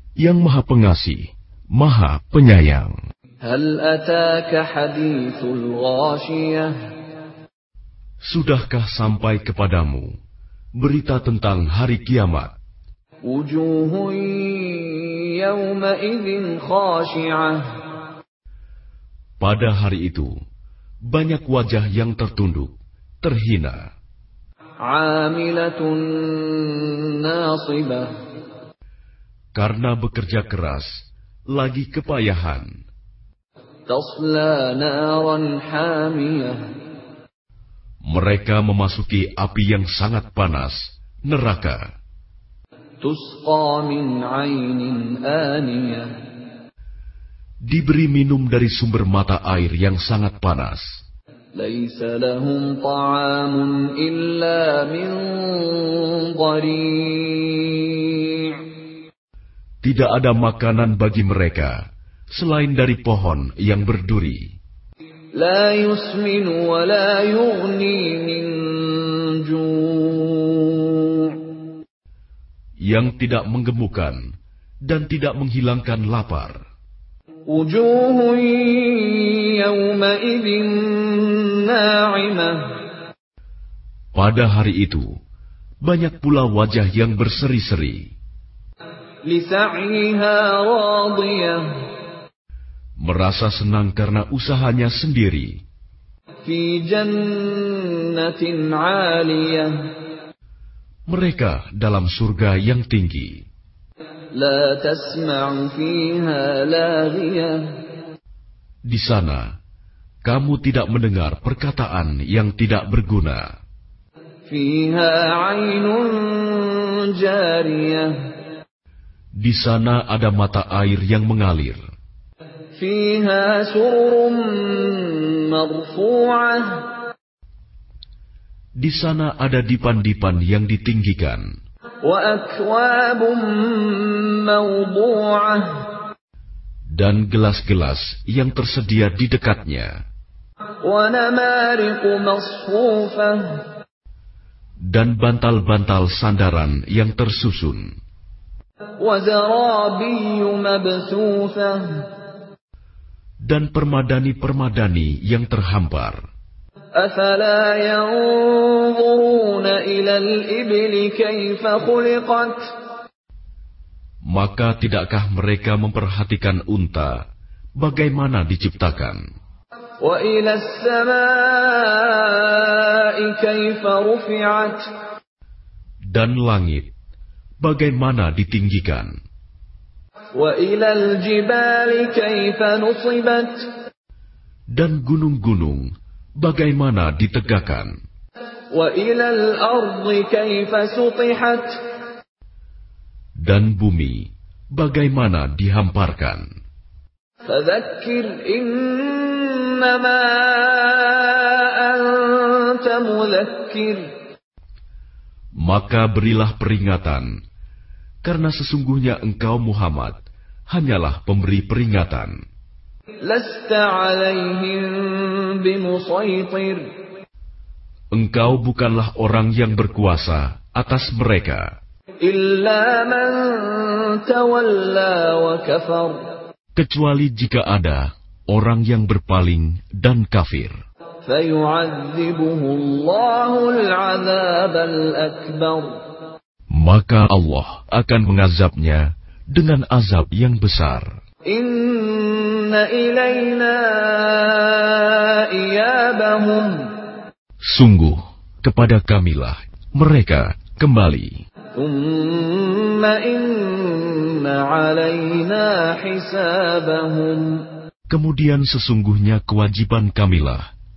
yang Maha Pengasih, Maha Penyayang. Hal ataka hadithul ghashiyah? Sudahkah sampai kepadamu berita tentang hari kiamat? Wujuhun yawma idhin khashi'ah. Pada hari itu, banyak wajah yang tertunduk, terhina, Amilatun nasibah. karena bekerja keras, lagi kepayahan, Tasla naran hamiyah. mereka memasuki api yang sangat panas, neraka, Tusqa min aynin aniyah. diberi minum dari sumber mata air yang sangat panas, ليس لهم طعام إلا من ضريع tidak ada makanan bagi mereka selain dari pohon yang berduri, لا يسمن ولا يغني من جوع yang tidak menggemukkan dan tidak menghilangkan lapar. وجوه يومئذ ناعمة Pada hari itu, banyak pula wajah yang berseri-seri. لسعيها راضية merasa senang karena usahanya sendiri, في جنة عالية mereka dalam surga yang tinggi, لا تسمع فيها لاغية di sana kamu tidak mendengar perkataan yang tidak berguna. فيها عين جارية Di sana ada mata air yang mengalir, فيها سرر مرفوعة di sana ada dipan-dipan yang ditinggikan, وأكواب موضوعة dan gelas-gelas yang tersedia di dekatnya, ونمارق مصفوفة dan bantal-bantal sandaran yang tersusun, وزرابي مبثوثة dan permadani-permadani yang terhampar. أفلا ينظرون إلى الإبل كيف خلقت Maka tidakkah mereka memperhatikan unta bagaimana diciptakan وإلى السماء كيف رفعت dan langit bagaimana ditinggikan وإلى الجبال كيف نصبت dan gunung-gunung bagaimana ditegakkan وإلى الأرض كيف سطحت dan bumi bagaimana dihamparkan فذكر إنما أنت مذكر maka berilah peringatan karena sesungguhnya engkau Muhammad hanyalah pemberi peringatan لست عليهم بمسيطر engkau bukanlah orang yang berkuasa atas mereka إلا من تولى وكفر kecuali jika ada orang yang berpaling dan kafir, فيعذبه الله العذاب الأكبر maka Allah akan mengazabnya dengan azab yang besar. إن إلينا إيابهم Sungguh, kepada kamilah mereka kembali, ثم إن علينا حسابهم kemudian sesungguhnya kewajiban kamilah